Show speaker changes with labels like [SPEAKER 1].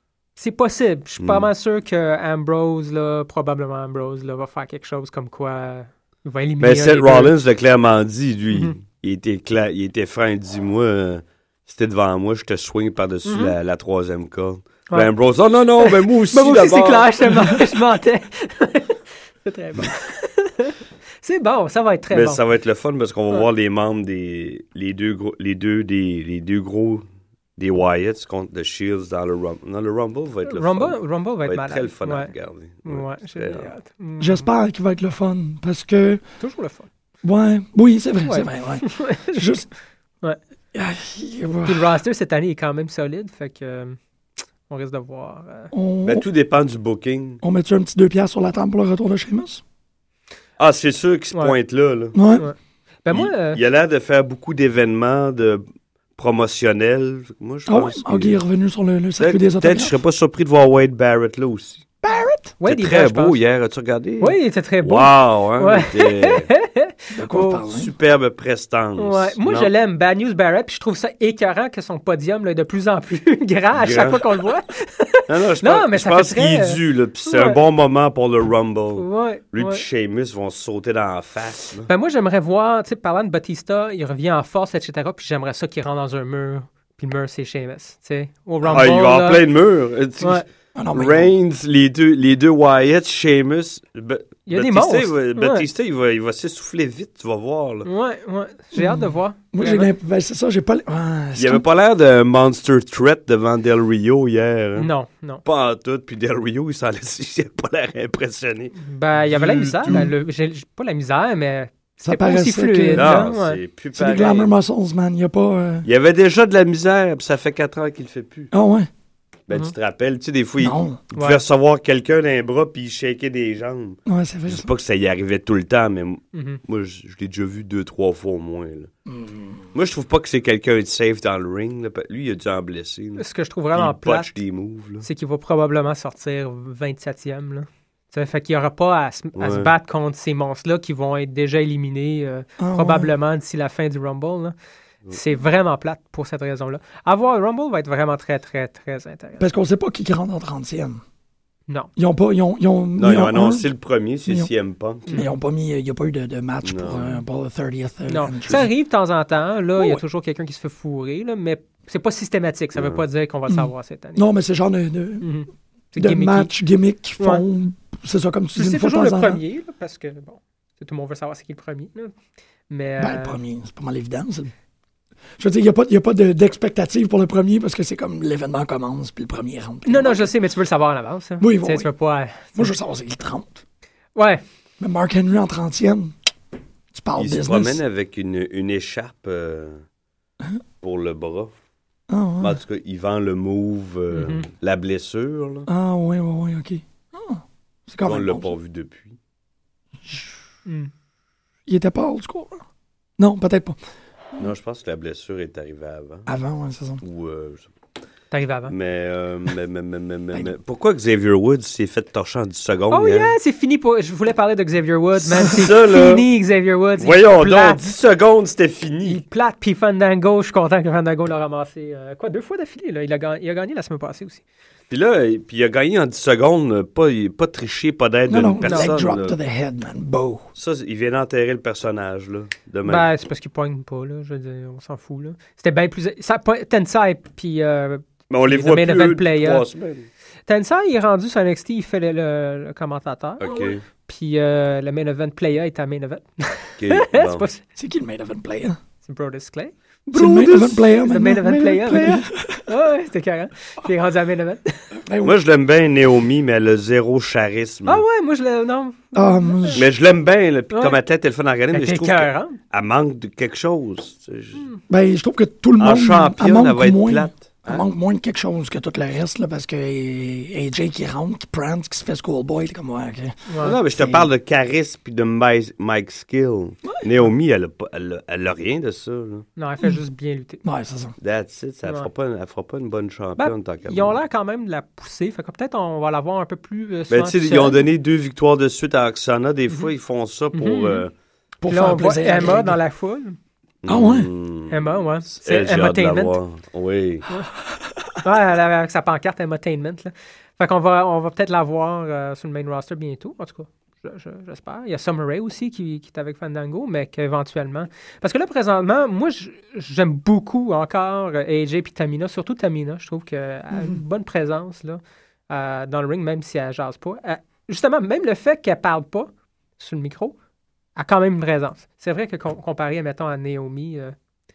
[SPEAKER 1] c'est possible. Je suis pas
[SPEAKER 2] Mm.
[SPEAKER 1] mal sûr que Ambrose, là, probablement Ambrose, là, va faire quelque chose comme quoi euh, il va éliminer.
[SPEAKER 2] Mais
[SPEAKER 1] un
[SPEAKER 2] Ben, Seth
[SPEAKER 1] des deux.
[SPEAKER 2] Rollins l'a clairement dit, lui.
[SPEAKER 1] Mhm.
[SPEAKER 2] il, était cla- il était franc. Il dit Moi, euh, si t'es devant moi, je te swing par-dessus
[SPEAKER 1] Mhm.
[SPEAKER 2] la, la troisième corde.
[SPEAKER 1] Ouais.
[SPEAKER 2] Ben, Ambrose, oh non, non, ben moi aussi.
[SPEAKER 1] Ben, moi aussi, c'est
[SPEAKER 2] d'abord.
[SPEAKER 1] clair, je, te mens- je mentais. c'est très bon. c'est bon, ça va être très
[SPEAKER 2] Mais
[SPEAKER 1] bon.
[SPEAKER 2] ça va être le fun parce qu'on va
[SPEAKER 1] Ouais.
[SPEAKER 2] voir les membres des les deux gros les deux des les deux gros des Wyatts contre The Shields dans le Rumble. Non, le Rumble va être le
[SPEAKER 1] Rumble,
[SPEAKER 2] fun.
[SPEAKER 1] Rumble va être malade.
[SPEAKER 2] très le fun à
[SPEAKER 1] ouais.
[SPEAKER 2] regarder.
[SPEAKER 1] Ouais, j'ai
[SPEAKER 2] c'est-
[SPEAKER 1] hâte. Mm.
[SPEAKER 3] J'espère qu'il va être le fun parce que.
[SPEAKER 1] Toujours le fun.
[SPEAKER 3] Ouais. Oui, c'est vrai,
[SPEAKER 1] Ouais.
[SPEAKER 3] c'est vrai, ouais. Juste.
[SPEAKER 1] Ouais.
[SPEAKER 3] Ah,
[SPEAKER 1] Puis le roster cette année est quand même solide, fait que euh, on risque de voir. euh,
[SPEAKER 3] On,
[SPEAKER 2] Mais tout dépend du booking.
[SPEAKER 3] on met-tu un petit deux piastres sur la table pour le retour de Sheamus?
[SPEAKER 2] Ah, c'est sûr qu'il se
[SPEAKER 1] Ouais.
[SPEAKER 2] pointe là. là.
[SPEAKER 3] Ouais.
[SPEAKER 1] Ouais. Ben moi,
[SPEAKER 2] il,
[SPEAKER 1] euh,
[SPEAKER 2] il a l'air de faire beaucoup d'événements de promotionnels. Moi, je
[SPEAKER 3] Ah ouais,
[SPEAKER 2] pense
[SPEAKER 3] ok, il est
[SPEAKER 2] que...
[SPEAKER 3] revenu sur le, le circuit des
[SPEAKER 2] Peut-être, peut-être je
[SPEAKER 3] autographes.
[SPEAKER 2] serais pas surpris de voir Wade Barrett là aussi.
[SPEAKER 1] ouais,
[SPEAKER 2] C'était
[SPEAKER 1] des
[SPEAKER 2] très
[SPEAKER 1] gens, je
[SPEAKER 2] beau
[SPEAKER 1] pense.
[SPEAKER 2] hier, as-tu regardé?
[SPEAKER 1] Oui, il était très beau.
[SPEAKER 2] Wow, hein,
[SPEAKER 1] Ouais.
[SPEAKER 2] il était-
[SPEAKER 3] De quoi vous
[SPEAKER 1] Oh,
[SPEAKER 3] parlez?
[SPEAKER 2] superbe prestance.
[SPEAKER 1] Ouais. Moi,
[SPEAKER 2] Non?
[SPEAKER 1] je l'aime, Bad News Barrett, puis je trouve ça écœurant que son podium là, est de plus en plus grand
[SPEAKER 2] Grand.
[SPEAKER 1] à chaque fois qu'on le voit.
[SPEAKER 2] Non, non, je
[SPEAKER 1] Non,
[SPEAKER 2] pense,
[SPEAKER 1] mais
[SPEAKER 2] je
[SPEAKER 1] ça
[SPEAKER 2] pense
[SPEAKER 1] fait
[SPEAKER 2] qu'il est
[SPEAKER 1] très,
[SPEAKER 2] dû, là, puis c'est
[SPEAKER 1] ouais.
[SPEAKER 2] un bon moment pour le Rumble.
[SPEAKER 1] Ouais,
[SPEAKER 2] Lui
[SPEAKER 1] ouais.
[SPEAKER 2] et Sheamus vont se sauter dans la face. là.
[SPEAKER 1] Ben, moi, j'aimerais voir, tu sais, parlant de Batista, il revient en force, etc., puis j'aimerais ça qu'il rentre dans un mur, puis le mur, c'est Sheamus, tu sais, au Rumble.
[SPEAKER 2] ah, il va
[SPEAKER 1] là.
[SPEAKER 2] en plein de mur. Euh, tu-
[SPEAKER 1] Ouais.
[SPEAKER 3] Ah non, mais-
[SPEAKER 2] Reigns, les deux, les deux Wyatt, Sheamus. Ba-
[SPEAKER 1] Il y a des
[SPEAKER 2] Batista,
[SPEAKER 1] monstres.
[SPEAKER 2] il va-
[SPEAKER 1] Ouais.
[SPEAKER 2] Batista, il va, il va s'essouffler vite, tu vas voir. là.
[SPEAKER 1] Ouais, ouais. J'ai hâte de voir.
[SPEAKER 3] Moi, j'ai
[SPEAKER 1] Vraiment.
[SPEAKER 3] l'impression. ben, c'est ça, j'ai pas. l- Ah,
[SPEAKER 2] Il avait pas l'air de Monster Threat devant Del Rio hier. hein.
[SPEAKER 1] Non, non.
[SPEAKER 2] Pas en tout, puis Del Rio, il s'en laisse- il a pas l'air impressionné.
[SPEAKER 1] Ben, il y avait la misère, ben, le- j'ai j'ai pas la misère, mais
[SPEAKER 3] Ça
[SPEAKER 1] c'était pas aussi
[SPEAKER 3] paraissait que-
[SPEAKER 1] fluide. là,
[SPEAKER 2] Non,
[SPEAKER 1] ouais.
[SPEAKER 2] c'est plus
[SPEAKER 3] C'est des
[SPEAKER 2] pareil.
[SPEAKER 3] glamour muscles, man. Il y a pas. euh,
[SPEAKER 2] Il y avait déjà de la misère, puis ça fait 4 ans qu'il le fait plus.
[SPEAKER 3] Ah ouais.
[SPEAKER 2] Ben, tu te rappelles, tu sais, des fois, il,
[SPEAKER 3] Non.
[SPEAKER 2] il pouvait
[SPEAKER 1] Ouais.
[SPEAKER 2] recevoir quelqu'un d'un bras puis il shakeait des jambes.
[SPEAKER 3] Ouais, c'est vrai.
[SPEAKER 2] Je
[SPEAKER 3] ça.
[SPEAKER 2] sais pas que ça y arrivait tout le temps, mais m-
[SPEAKER 1] Mhm.
[SPEAKER 2] moi, je, je l'ai déjà vu deux, trois fois au moins. là. Moi, je trouve pas que c'est quelqu'un de safe dans le ring. là. Lui, il a dû en blesser. là.
[SPEAKER 1] Ce que je trouve
[SPEAKER 2] Puis
[SPEAKER 1] vraiment
[SPEAKER 2] il botche
[SPEAKER 1] plate,
[SPEAKER 2] des moves. là.
[SPEAKER 1] c'est qu'il va probablement sortir 27e, là. Tu sais, fait qu'il n'y aura pas à, se, à
[SPEAKER 2] Ouais.
[SPEAKER 1] se battre contre ces monstres-là qui vont être déjà éliminés euh,
[SPEAKER 3] Ah, ouais.
[SPEAKER 1] probablement d'ici la fin du Rumble. là. C'est vraiment plate pour cette raison-là. Avoir le Rumble va être vraiment très, très, très intéressant.
[SPEAKER 3] Parce qu'on sait pas qui qui rentre en 30e.
[SPEAKER 1] Non.
[SPEAKER 3] Ils ont pas. Ils ont, ils ont
[SPEAKER 2] Non,
[SPEAKER 3] mis
[SPEAKER 2] ils ont
[SPEAKER 3] un
[SPEAKER 2] annoncé le premier, c'est
[SPEAKER 3] Ils ont-
[SPEAKER 2] CM Punk.
[SPEAKER 3] Mais ils ont pas mis. hein? Il n'y a pas eu de, de match pour,
[SPEAKER 2] Non.
[SPEAKER 3] euh, pour le 30th. euh,
[SPEAKER 1] Non.
[SPEAKER 3] entry.
[SPEAKER 1] Ça arrive de temps en temps. Là, il y a
[SPEAKER 3] ouais.
[SPEAKER 1] toujours quelqu'un qui se fait fourrer, là, mais c'est pas systématique. Ça veut pas dire qu'on va le savoir cette année.
[SPEAKER 3] Mm. Non, mais c'est genre de, de,
[SPEAKER 1] Mhm. C'est
[SPEAKER 3] de
[SPEAKER 1] gimmicky.
[SPEAKER 3] match gimmick qu'ils font. C'est ça, comme tu
[SPEAKER 1] Tu
[SPEAKER 3] dis,
[SPEAKER 1] sais
[SPEAKER 3] une fois de
[SPEAKER 1] toujours le
[SPEAKER 3] temps en temps.
[SPEAKER 1] premier, là, parce que bon, tout le monde veut savoir c'est qui le premier. là. Mais
[SPEAKER 3] Ben, le
[SPEAKER 1] euh,
[SPEAKER 3] premier, c'est pas mal évident. c'est- Je veux dire, il n'y a pas, il y a pas de- d'expectative pour le premier parce que c'est comme l'événement commence puis le premier rentre.
[SPEAKER 1] Non, non, je sais, mais tu veux le savoir en avance. hein.
[SPEAKER 3] Oui,
[SPEAKER 1] Tu sais,
[SPEAKER 3] oui,
[SPEAKER 1] Tu veux pas. euh,
[SPEAKER 3] Moi, je veux savoir c'est qui le 30.
[SPEAKER 1] Ouais.
[SPEAKER 3] Mais Mark Henry en 30e, tu parles
[SPEAKER 2] Il se
[SPEAKER 3] business.
[SPEAKER 2] promène avec une, une écharpe euh, pour le bras.
[SPEAKER 3] Ah, ouais.
[SPEAKER 2] En tout cas, il vend le move, euh,
[SPEAKER 1] Mhm.
[SPEAKER 2] la blessure. Là.
[SPEAKER 3] Ah, ouais, ouais, ouais, ok. Ah, c'est quand
[SPEAKER 2] On
[SPEAKER 3] même.
[SPEAKER 2] l'a
[SPEAKER 3] bon,
[SPEAKER 2] pas
[SPEAKER 3] ça.
[SPEAKER 2] vu depuis.
[SPEAKER 1] Mm.
[SPEAKER 3] Il était pas old school. hein? Non, peut-être pas.
[SPEAKER 2] Non, je pense que la blessure est arrivée avant.
[SPEAKER 3] Avant, ouais, c'est ça.
[SPEAKER 2] Ou, euh, je sais
[SPEAKER 1] T'arrives
[SPEAKER 2] pas.
[SPEAKER 1] avant.
[SPEAKER 2] mais, euh, mais, mais, mais, mais,
[SPEAKER 3] Ben,
[SPEAKER 2] mais- mais- pourquoi Xavier Woods s'est fait torcher en 10 secondes?
[SPEAKER 1] Oh
[SPEAKER 2] hein?
[SPEAKER 1] yeah, c'est fini pour. Je voulais parler de Xavier Woods, man. C'est
[SPEAKER 2] Ça, là.
[SPEAKER 1] fini, Xavier Woods. Il
[SPEAKER 2] Voyons donc,
[SPEAKER 1] plate.
[SPEAKER 2] 10 secondes, c'était
[SPEAKER 1] Il est
[SPEAKER 2] fini.
[SPEAKER 1] plate, puis Fandango, je suis content que Fandango l'a ramassé. euh, quoi, deux fois d'affilée, là. Il a, ga- il a gagné la semaine passée aussi.
[SPEAKER 2] Puis là, il- puis il a gagné en 10 secondes, euh, pas, il- pas triché, pas d'aide
[SPEAKER 3] Non, non,
[SPEAKER 2] d'une
[SPEAKER 3] leg
[SPEAKER 2] personne.
[SPEAKER 3] drop
[SPEAKER 2] là.
[SPEAKER 3] to the head, man. Beau.
[SPEAKER 2] Ça, il vient d'enterrer le personnage, là, demain.
[SPEAKER 1] Ben, c'est parce qu'il poigne pas, là. Je veux dire, on s'en fout, là. C'était bien plus. Ça, po- Tensai, puis. euh,
[SPEAKER 2] mais on les
[SPEAKER 1] the
[SPEAKER 2] voit
[SPEAKER 1] main
[SPEAKER 2] plus,
[SPEAKER 1] event
[SPEAKER 2] eux, depuis
[SPEAKER 1] player.
[SPEAKER 2] trois semaines.
[SPEAKER 1] Tensai, il est rendu sur NXT, il fait le, le- le commentateur.
[SPEAKER 2] OK,
[SPEAKER 1] Puis euh, le main event player est à main event.
[SPEAKER 2] OK,
[SPEAKER 1] c'est
[SPEAKER 2] bon.
[SPEAKER 1] pas.
[SPEAKER 3] C'est qui le main event player?
[SPEAKER 1] C'est Brodus Clay.
[SPEAKER 3] C'est le main event player,
[SPEAKER 1] Le
[SPEAKER 3] maintenant.
[SPEAKER 1] main event player. Ah ouais, c'était carré. Il est rendu à main event.
[SPEAKER 3] Ben oui.
[SPEAKER 2] Moi, je l'aime bien, Naomi, mais elle a zéro charisme.
[SPEAKER 1] Ah ouais, moi je le. Non.
[SPEAKER 3] Ah, moi, je-
[SPEAKER 2] Mais je l'aime bien, là, puis
[SPEAKER 1] Ouais.
[SPEAKER 2] comme à tête, elle fait regarder,
[SPEAKER 1] Elle
[SPEAKER 2] mais je
[SPEAKER 1] était
[SPEAKER 2] trouve
[SPEAKER 1] écœurante.
[SPEAKER 2] qu'elle manque de quelque chose. tu sais, je-
[SPEAKER 3] ben, je trouve que tout le monde.
[SPEAKER 2] En
[SPEAKER 3] elle
[SPEAKER 2] championne,
[SPEAKER 3] manque
[SPEAKER 2] elle va être
[SPEAKER 3] moins- Ah,
[SPEAKER 2] plate.
[SPEAKER 3] Elle
[SPEAKER 2] Hein?
[SPEAKER 3] manque moins de quelque chose que tout le reste, là, parce que AJ qui rentre, qui prance, qui se fait schoolboy, t'es comme, ouais, ok.
[SPEAKER 1] Ah,
[SPEAKER 2] Non, non, mais je te
[SPEAKER 3] C'est-
[SPEAKER 2] parle de charisme puis de Mike, Mike Skill. Naomi, elle a, pas- elle a- elle a rien de ça. là.
[SPEAKER 1] Non, elle fait juste bien lutter.
[SPEAKER 3] Ouais, c'est ça.
[SPEAKER 2] That's it. Ça
[SPEAKER 1] Ouais.
[SPEAKER 2] fera pas, une- elle fera pas une bonne championne
[SPEAKER 1] Ben,
[SPEAKER 2] tant qu'à
[SPEAKER 1] ils ont
[SPEAKER 2] moi.
[SPEAKER 1] l'air quand même de la pousser. Fait que peut-être on va la voir un peu plus. euh,
[SPEAKER 2] Ben,
[SPEAKER 1] souvent
[SPEAKER 2] tu sais,
[SPEAKER 1] toute
[SPEAKER 2] ils ont
[SPEAKER 1] seule.
[SPEAKER 2] donné deux victoires de suite à Oksana. Des fois, ils font ça pour.
[SPEAKER 1] Mhm.
[SPEAKER 2] euh,
[SPEAKER 3] Pour
[SPEAKER 1] Puis là, on
[SPEAKER 3] faire
[SPEAKER 1] voit
[SPEAKER 3] plaisir. à
[SPEAKER 1] Emma
[SPEAKER 3] Greg.
[SPEAKER 1] dans la foule.
[SPEAKER 3] Ah ouais?
[SPEAKER 2] hmm,
[SPEAKER 1] Emma, ouais.
[SPEAKER 2] elle, j'ai
[SPEAKER 1] Emma
[SPEAKER 2] hâte de la
[SPEAKER 1] Tainment.
[SPEAKER 2] voir. Oui.
[SPEAKER 1] Ouais, elle avait- avec sa pancarte Emotainment. Là. Fait qu'on va, on va peut-être la voir euh, sur le main roster bientôt, en tout cas. Je- je- J'espère. Il y a Summer Rae aussi qui, qui est avec Fandango, mais qu'éventuellement. Parce que là, présentement, moi, je- j'aime beaucoup encore euh, AJ et Tamina, surtout Tamina. Je trouve qu'elle a une bonne présence là, euh, dans le ring, même si elle jase pas. Elle- justement, même le fait qu'elle parle pas sur le micro, elle a quand même une présence. C'est vrai que com- comparé, mettons, à Naomi, euh,